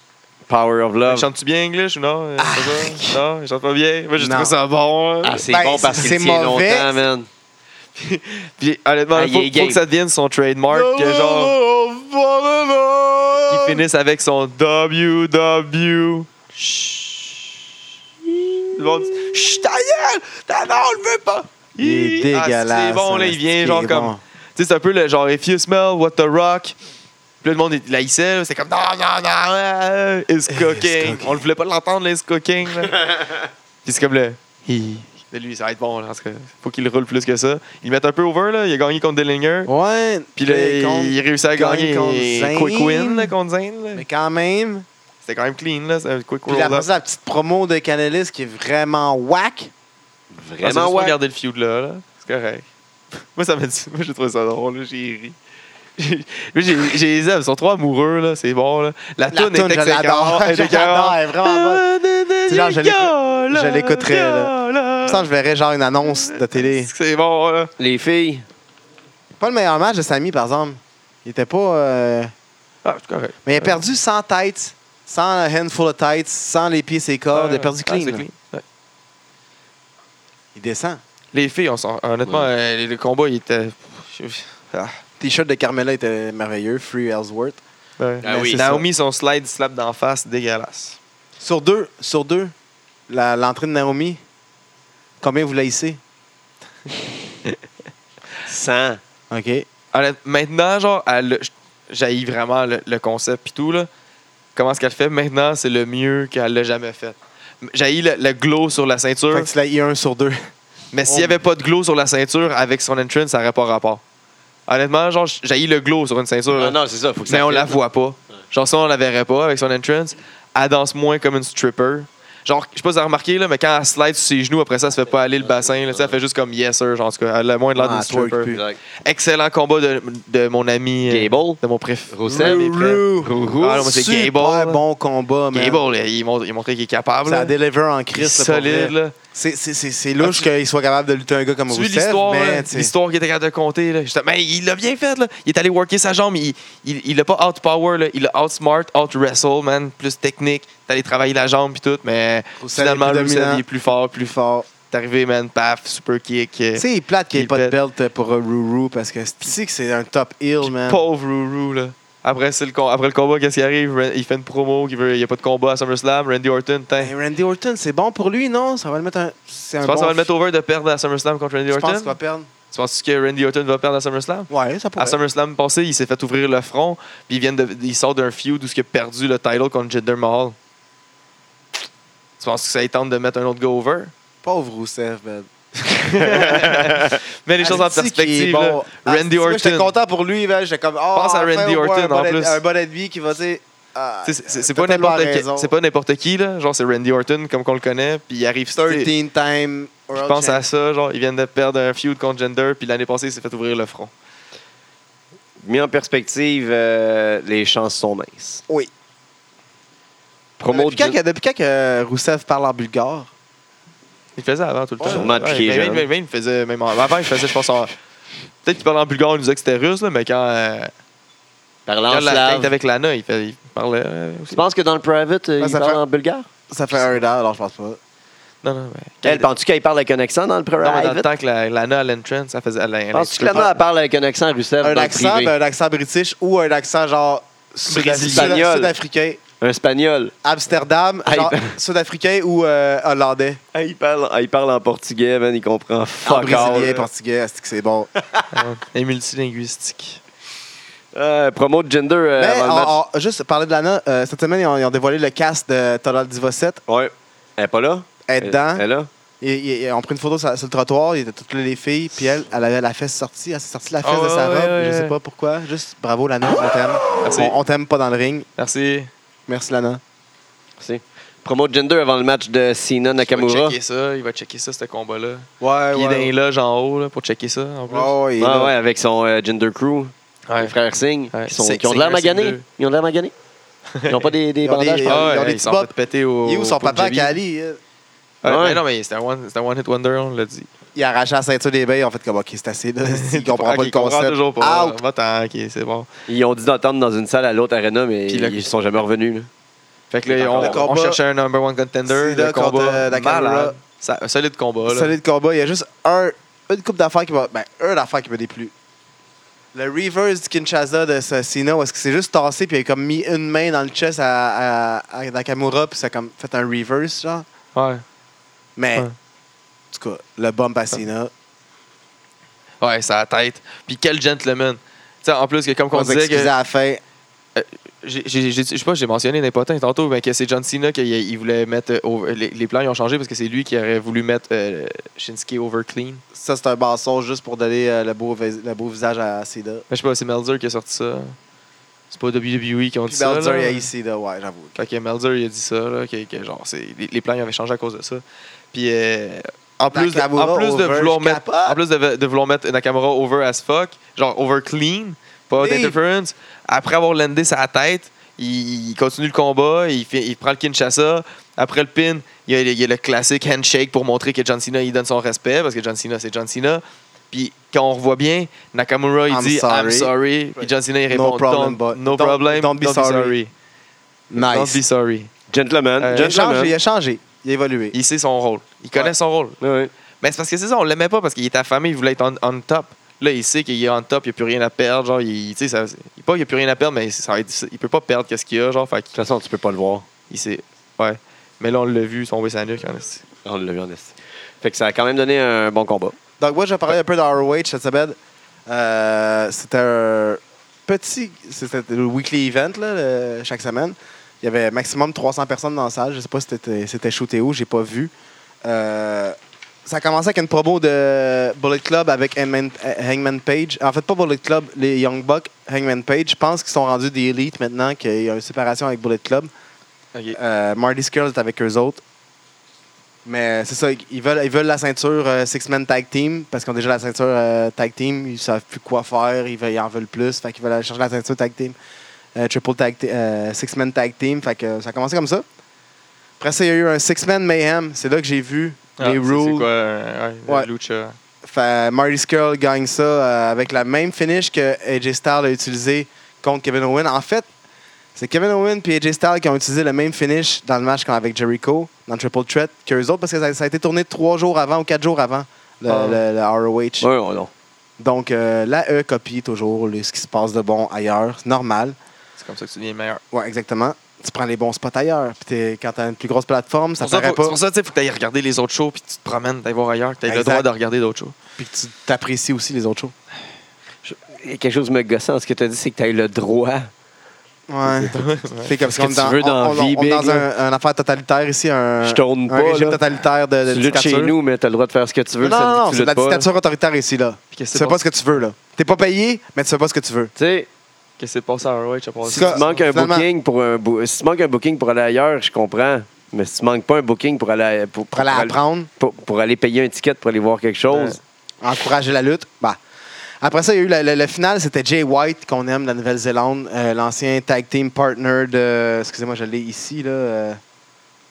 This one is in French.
Power of tous. Love. Chantes-tu bien anglais ou non? Euh, c'est pas ça? Non, ils chantent pas bien. Moi, j'ai Non. trouvé ça bon. hein. Ah, c'est Ben, bon parce c'est qu'il tient mauvais. longtemps, man. Puis, honnêtement, Ah, il il faut, est faut game. que ça devienne son trademark. que genre, qu'il finisse avec son WW. Le monde dit, Chut, ta gueule! Ta- Non, on le veut pas! Il est Ah, dégueulasse. C'est bon, là, hein, il vient c'est genre comme. bon. Tu sais, c'est un peu le genre If you smell what the rock. Puis là, le monde il l'haïssait. là. C'est comme non, non, non, euh, it's cooking. cooking. On ne voulait pas l'entendre, là, it's cooking. là. Puis c'est comme le hi. De lui, ça va être bon. Là, parce que faut qu'il roule plus que ça. Ils le mettent un peu over. Là. Il a gagné contre Dillinger. Ouais. Puis là, mais il, contre- il réussit à gagne gagner contre un Zayn. quick win là, contre Zane. là. Mais quand même. C'était quand même clean. là, c'est un quick Puis roll. après up. ça, la petite promo de Canelis qui est vraiment whack. Ah, c'est Vraiment, juste ouais. regarder le feud là. là. C'est correct. Moi, ça m'a dit. Moi, j'ai trouvé ça drôle. là. J'ai ri. J'ai- Moi, j'ai j'ai les aime. Ils sont trop amoureux. là. C'est bon. Là. La, La toune toune, est je l'adore. excellente. Je l'adore. Elle est vraiment bonne. C'est genre, je l'écoute- je l'écouterais, là. Je sens que je verrais genre une annonce de télé. C'est bon. Là. Les filles. Pas le meilleur match de Samy, par exemple. Il était pas. euh, Ah, c'est correct. Mais il a perdu sans tête, sans handful of têtes, sans les pieds, ses cordes. il a perdu Ah, clean. c'est là. Ouais. Il descend. Les filles, on s'en- honnêtement, euh, le combat, il était. Ah, T-shirt de Carmela était merveilleux. Free Ellsworth. ouais. Ah oui. c'est ça. Naomi, son slide slap d'en face, dégueulasse. Sur deux, sur deux, la- l'entrée de Naomi, combien vous laissez? Hein? 100. OK. Honnête- maintenant, genre, elle a- j'haïs vraiment le, le concept et tout, là. Comment ce qu'elle fait maintenant, c'est le mieux qu'elle l'a jamais fait. J'haïs le, le glow sur la ceinture, Fait que tu l'as eu un sur deux. mais s'il n'y avait pas de glow sur la ceinture, avec son entrance, ça n'aurait pas rapport. Honnêtement, genre, j'haïs le glow sur une ceinture, là, Ah non, c'est ça, faut que ça mais on la fitte. voit pas. Genre, ça, on la verrait pas avec son entrance. Elle danse moins comme une stripper. Genre, je sais pas si vous avez remarqué, là, mais quand elle slide sur ses genoux, après ça, elle se fait pas aller le bassin. Là, tu sais, elle fait juste comme yes, sir. Genre, en tout cas, elle a moins de l'air Ah, d'une elle twerk stripper. plus. Exact. Excellent combat de, de mon ami. euh, Gable. de mon préf. Rousseff. Mes préf. Ah non, moi, c'est Super Gable. là. bon combat, man. Gable, là, il montre- il a montré qu'il est capable. Ça là. deliver en Il est Christ. là, pour solide. vrai. là. C'est- C'est c'est- c'est louche qu'il soit capable de lutter un gars comme Tu lis Rousseff, l'histoire, là, mais tu sais, l'histoire qu'il était capable de compter. Là. J'étais- mais il l'a bien fait. Là. Il est allé worker sa jambe. Il il- il l'a pas outpower. Là. Il l'a outsmart, outwrestle, man. Plus technique. T'es allé travailler la jambe puis tout. Mais Rousseff finalement, est plus Rusev, dominant. il est plus fort, plus plus fort. fort. T'es arrivé, man. Paf, super kick. Tu sais, il est plate qu'il n'y ait Il pas de pète. belt pour euh, Ruru parce que tu sais que c'est un top heel, man. Pauvre Ruru, là. Après, c'est le com- après le combat, qu'est-ce qui arrive? Ren- Il fait une promo, qu'il veut- il n'y a pas de combat à SummerSlam. Randy Orton, tain. Hey, Randy Orton, c'est bon pour lui, non? Ça va le mettre un. C'est Eh un Tu penses bon qu'on va le mettre over de perdre à SummerSlam contre Randy Je Orton? Ah, pense qu'il va perdre. Tu penses que Randy Orton va perdre à SummerSlam? Ouais, ça pourrait. À SummerSlam passé, il s'est fait ouvrir le front, puis il, vient de, il sort d'un feud où il a perdu le title contre Jinder Mahal. Tu penses que ça lui tente de mettre un autre go over? Pauvre Rousseff, man. Mets les choses en Asti qui perspective. est bon. là. Asti, Randy moi, J'étais Orton. content pour lui, man. J'étais comme. Oh, Pense à enfin, Randy on voit Orton, un en bon plus. ed- Un bon ennemi qui va, tu sais. ah, Tu sais, C'est c'est t'as pas tellement n'importe qui- raison. c'est pas n'importe qui, là. Genre, c'est Randy Orton, comme qu'on le connaît, puis il arrive. 13 tu sais, time. Je pense à ça, genre, ils viennent de perdre un feud contre Jinder, puis l'année passée, il s'est fait ouvrir le front. Mis en perspective, euh, les chances sont minces. Oui. Promo depuis, de Euh, quand, que- depuis quand que Rousseff parle en bulgare Il faisait avant tout le temps. Sûrement depuis qu'il est mais- jeune. mais- mais il faisait même en- avant, il faisait, je pense, en- peut-être qu'il parlait en bulgare, il nous disait que c'était russe, là, mais quand. euh, parlant Quand la slave. tête avec Lana, il, fait- il parlait euh, aussi. Tu penses que dans le private, euh, Ah, il ça parle fait- en bulgare? Ça fait un an, alors je pense pas. Non, non, mais. Elle, penses-tu qu'elle parle avec un accent dans le Non, mais dans le private? temps que la- Lana à l'entrance, elle faisait. elle- elle- Penses-tu que elle- Lana elle parle avec un accent Rusev Un dans le accent, privé? ben, un accent british ou un accent genre sud- Brésilien. sud- sud-africain. Un espagnol. Amsterdam, Ah, il- genre sud-africain ou euh, hollandais. Eh, il, parle, en portugais, man, il comprend. En Fuck Euh, brésilien, portugais, asti que c'est bon. Elle est multilinguistique. Euh, promo de gender Mais on- on- juste parler de Lana, euh, cette semaine, ils ont, ils ont dévoilé le cast de Total Diva 7. Ouais. Elle est pas là? Elle est dedans. Elle est là? Ils- ils- ils ont pris une photo sur, sur le trottoir, il y était toutes les filles, puis elle, elle avait la fesse sortie. Elle s'est sortie la fesse Ah, de sa ouais, robe, ouais, je sais ouais. pas pourquoi. Juste bravo, Lana, on t'aime. Merci. On, on t'aime pas dans le ring. Merci. Merci, Lana. Merci. Promo de gender avant le match de Cena Il va Nakamura. checker ça, il va checker ça, ce combat-là. Ouais, Oh. Puis Il est dans les loges en haut là, pour checker ça, en plus. ouais, il est Ouais, là. ouais, avec son euh, gender crew. Les Ouais. frères Singh, Ouais. qui, sont, Sing- qui ont de l'air Singer, Singh maganés. deux. Ils ont de l'air maganés. Ils n'ont pas des, des Ils ont des- euh, bandages. ils par- ont- Ah, ils ont ouais, des ils petits sont fait bops. péter au. Il est où son au papa, Punjabi. Kali? euh? Ouais, Ouais. mais Non, mais c'était un one- c'était un one-hit wonder, on l'a dit. Il a arraché la ceinture des bains, en fait, comme, OK, c'est assez, là. Il Ah, comprend pas qu'il le comprend concept. toujours pas. Out. Va-t'en, ok, c'est bon. Ils ont dit d'entendre dans une salle à l'autre arena, mais Puis le- ils sont jamais revenus. là. Fait que là, Le on, combat- on cherchait un number one contender. Cena Le contre, combat. euh, Nakamura. malade. Ça- Un solide combat, là. Solide combat. Il y a juste un, une coupe d'affaires qui m'a. Ben, une affaire qui m'a déplu. Le reverse du Kinshasa de ce Cena, où est-ce qu'il s'est juste tassé puis il a comme mis une main dans le chest à, à, à Nakamura, puis ça a comme fait un reverse, genre. Ouais. Mais, Ouais. en tout cas, le bump à Cena. Ouais, ça a tête. Puis quel gentleman. Tu sais, en plus, que comme On on disait s'excusait que. à la fin. j'ai- j'ai- j'ai- Je sais pas, j'ai mentionné n'importe tantôt, mais que c'est John Cena qui il il voulait mettre. euh, over- les, les plans ils ont changé parce que c'est lui qui aurait voulu mettre euh, Shinsuke over clean. Ça, c'est un basson juste pour donner euh, le, beau vis- le beau visage à Cena. Mais je sais pas, c'est Melzer qui a sorti ça. C'est pas WWE qui ont dit Puis ça. Belzer, là. il a eu Cena, ouais, j'avoue. Fait que Melzer, il a dit ça, là, que, que genre, c'est, les, les plans ils avaient changé à cause de ça. Puis, euh, en, plus de, Nakamura en plus de over, vouloir je mettre, capote. en plus de, de vouloir mettre Nakamura over as fuck, genre over clean, pas Oui. d'interference, après avoir landé sa tête, il, il continue le combat, il, fait- il prend le Kinshasa. Après le pin, il y, a, il y a le classique handshake pour montrer que John Cena, il donne son respect, parce que John Cena, c'est John Cena. Puis, quand on revoit bien, Nakamura, il I'm dit I'm sorry. sorry. Puis John Cena, il No répond problem, don't, but- No don't- problem. don't be sorry. Don't be Nice. sorry. Gentleman. Euh, Il a gentleman. changé, il a changé. Il a évolué. Il sait son rôle. Il connaît Ouais. son rôle. Ouais. Mais c'est parce que c'est ça, on l'aimait pas parce qu'il était affamé, il voulait être on, on top. Là, il sait qu'il est on top, il n'y a plus rien à perdre. Genre, il, tu sais, ça, il- pas, il n'y a plus rien à perdre, mais ça va être difficile. il peut pas perdre qu'est-ce qu'il a. Genre, fait De toute qu'il- façon, tu peux pas le voir. il sait. Ouais. Mais là, on l'a vu tomber sa nuque. en esti. On l'a vu en esti. Fait que ça a quand même donné un bon combat. Donc, moi, je vais parler un peu d'ROH cette semaine. Euh, c'était un petit. C'était le weekly event, là, le- chaque semaine. Il y avait maximum 300 personnes dans la salle. Je sais pas si c'était- c'était shooté où, j'ai pas vu. Euh, ça a commencé avec une promo de Bullet Club avec Hangman, Hangman Page. En fait, pas Bullet Club, les Young Bucks, Hangman Page. Je pense qu'ils sont rendus des élites maintenant, qu'il y a une séparation avec Bullet Club. Ah, Euh, Marty Skrull est avec eux autres. Mais c'est ça, ils veulent, ils veulent la ceinture euh, Six-Man Tag Team parce qu'ils ont déjà la ceinture euh, Tag Team. Ils savent plus quoi faire, ils, veulent- ils en veulent plus. Fait qu'ils veulent aller chercher la ceinture Tag Team. euh, triple Tag Te- euh, Six-Man Tag Team. Fait que euh, ça a commencé comme ça. Après ça, il y a eu un Six-Man Mayhem. C'est là que j'ai vu Ah, les c'est- C'est rules. quoi, euh, ouais, Ouais. le Lucha. Fait, Marty Skrull gagne ça euh, avec la même finish que AJ Styles a utilisé contre Kevin Owens. En fait, c'est Kevin Owens et AJ Styles qui ont utilisé le même finish dans le match qu'avec avec Jericho, dans le Triple Threat, qu'eux autres, parce que ça, ça a été tourné trois jours avant ou quatre jours avant le, Ah. le- le ROH. Ouais, ouais, non. Donc, euh, la E copie toujours le- ce qui se passe de bon ailleurs. C'est normal. C'est comme ça que tu deviens meilleur. Ouais, exactement. Tu prends les bons spots ailleurs. Puis t'es- quand t'as une plus grosse plateforme, ça C'est pour ça, paraît faut- pas. c'est pour ça, tu sais, faut que tu ailles regarder les autres shows, puis tu te promènes, tu voir ailleurs, que tu le Exact. droit de regarder d'autres shows. Puis que tu t'apprécies aussi les autres shows. Il y a Quelque chose de me gossant. Ce que tu as dit, c'est que tu as eu le droit. Ouais. C'est comme Ce si on que est tu dans, veux dans on- on- la vie, on est dans Big, un, un affaire totalitaire ici, un, Je tourne un pas, régime là. totalitaire de, de tu luttes chez dictature. nous, mais tu as le droit de faire ce que tu veux. non, ça- non, non, tu c'est de la luttes pas, là. dictature autoritaire ici, là. Puis qu'est-ce qui Tu fais s'est pas passé- ce que tu veux, là. T'es pas payé, mais tu fais pas ce que tu veux. Tu sais, qu'est-ce qui s'est passé à ROH? à part Si ça? tu tu manques un Finalement- booking pour un bou- si tu manques un booking pour aller ailleurs, je comprends. Mais si tu manques pas un booking pour aller pour, Pour aller apprendre, pour- pour aller payer un ticket pour aller voir quelque chose, encourager la lutte, bah. Après ça, il y a eu la- la- le final, c'était Jay White, qu'on aime, de la Nouvelle-Zélande, euh, l'ancien tag team partner de. Excusez-moi, je l'ai ici, là. euh.